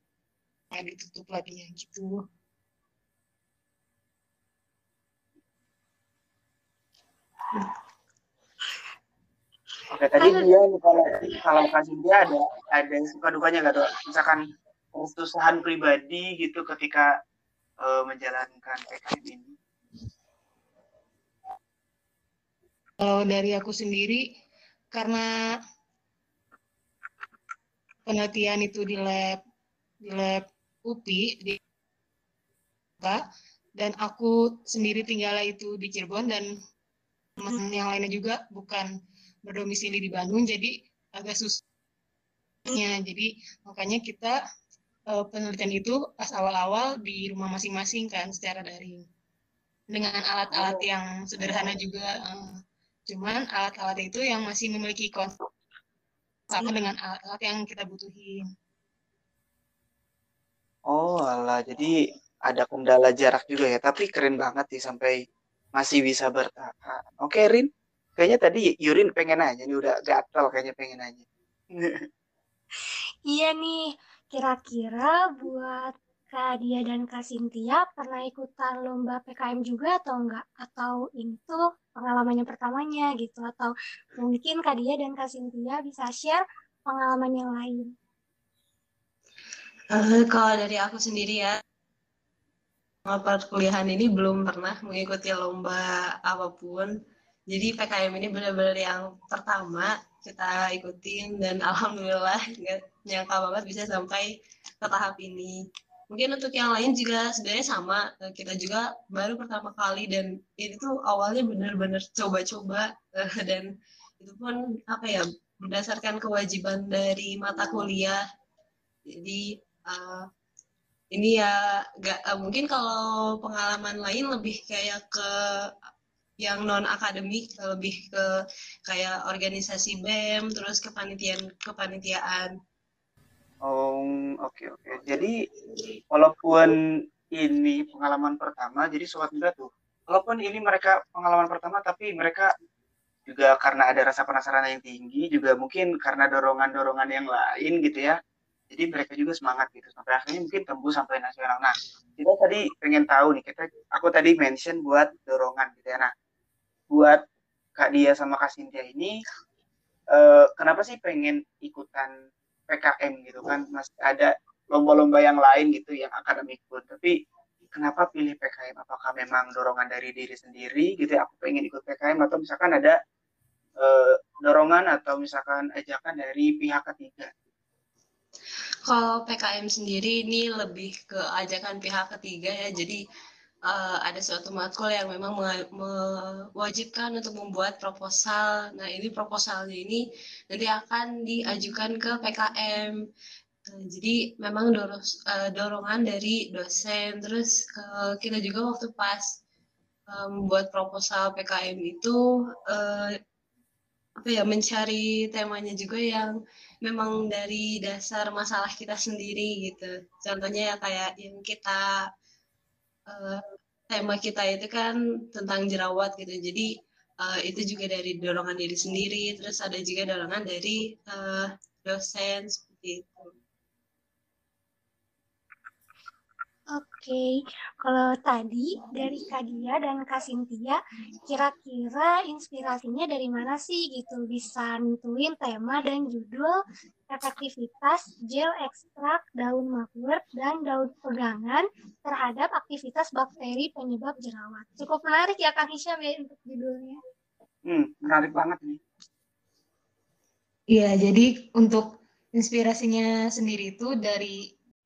nggak ditutup lagi gitu Oke, tadi dia kalau kalau kasih dia ada ada suka dukanya nggak tuh? Misalkan kesusahan pribadi gitu ketika uh, menjalankan PKM ini. Kalau dari aku sendiri, karena penelitian itu di lab di lab UPI di dan aku sendiri tinggal itu di Cirebon dan teman yang lainnya juga bukan berdomisili di Bandung jadi agak susahnya. Jadi makanya kita uh, penelitian itu pas awal-awal di rumah masing-masing kan secara daring. Dengan alat-alat yang sederhana juga uh, Cuman alat-alat itu yang masih memiliki konsep sama dengan alat-alat yang kita butuhin. Oh, alah. Jadi ada kendala jarak juga ya. Tapi keren banget sih sampai masih bisa bertahan. Oke, Rin. Kayaknya tadi Yurin pengen aja nih udah gatel kayaknya pengen aja. iya nih, kira-kira buat Kak Dia dan Kak Sintia pernah ikutan lomba PKM juga atau enggak? Atau itu pengalamannya pertamanya gitu? Atau mungkin Kak Dia dan Kak Sintia bisa share pengalaman yang lain? Uh, kalau dari aku sendiri ya, perkuliahan ini belum pernah mengikuti lomba apa pun. Jadi PKM ini benar-benar yang pertama kita ikutin dan alhamdulillah nggak nyangka banget bisa sampai ke tahap ini. Mungkin untuk yang lain juga sebenarnya sama. Eh, kita juga baru pertama kali dan itu tuh awalnya benar-benar coba-coba. Eh, dan itu pun apa ya berdasarkan kewajiban dari mata kuliah. Jadi uh, ini ya gak uh, mungkin kalau pengalaman lain lebih kayak ke yang non akademik lebih ke kayak organisasi BEM terus kepanitiaan kepanitiaan Oh, oke okay, oke. Okay. Jadi walaupun ini pengalaman pertama, jadi sobat muda tuh, walaupun ini mereka pengalaman pertama, tapi mereka juga karena ada rasa penasaran yang tinggi, juga mungkin karena dorongan-dorongan yang lain gitu ya. Jadi mereka juga semangat gitu sampai akhirnya mungkin tembus sampai nasional. Nah, kita tadi pengen tahu nih, kita aku tadi mention buat dorongan gitu ya. Nah, buat Kak Dia sama Kak Cynthia ini eh, kenapa sih pengen ikutan PKM gitu kan? Masih ada lomba-lomba yang lain gitu yang akademik pun. Tapi kenapa pilih PKM? Apakah memang dorongan dari diri sendiri gitu ya? Aku pengen ikut PKM atau misalkan ada eh, dorongan atau misalkan ajakan dari pihak ketiga? Kalau PKM sendiri ini lebih ke ajakan pihak ketiga ya. Jadi uh, ada suatu matkul yang memang mewajibkan untuk membuat proposal. Nah, ini proposalnya ini nanti akan diajukan ke PKM. Uh, jadi memang dorong, uh, dorongan dari dosen. Terus uh, kita juga waktu pas membuat proposal PKM itu uh, apa ya mencari temanya juga yang memang dari dasar masalah kita sendiri gitu. Contohnya ya kayak yang kita uh, tema kita itu kan tentang jerawat gitu. Jadi uh, itu juga dari dorongan diri sendiri. Terus ada juga dorongan dari uh, dosen seperti itu. Oke, kalau tadi dari Kadia dan Kak Sintia, kira-kira inspirasinya dari mana sih gitu bisa nentuin tema dan judul efektivitas gel ekstrak daun mugwort dan daun pegangan terhadap aktivitas bakteri penyebab jerawat. Cukup menarik ya Kang Hisyam ya untuk judulnya. Hmm, menarik banget nih. Iya, jadi untuk inspirasinya sendiri itu dari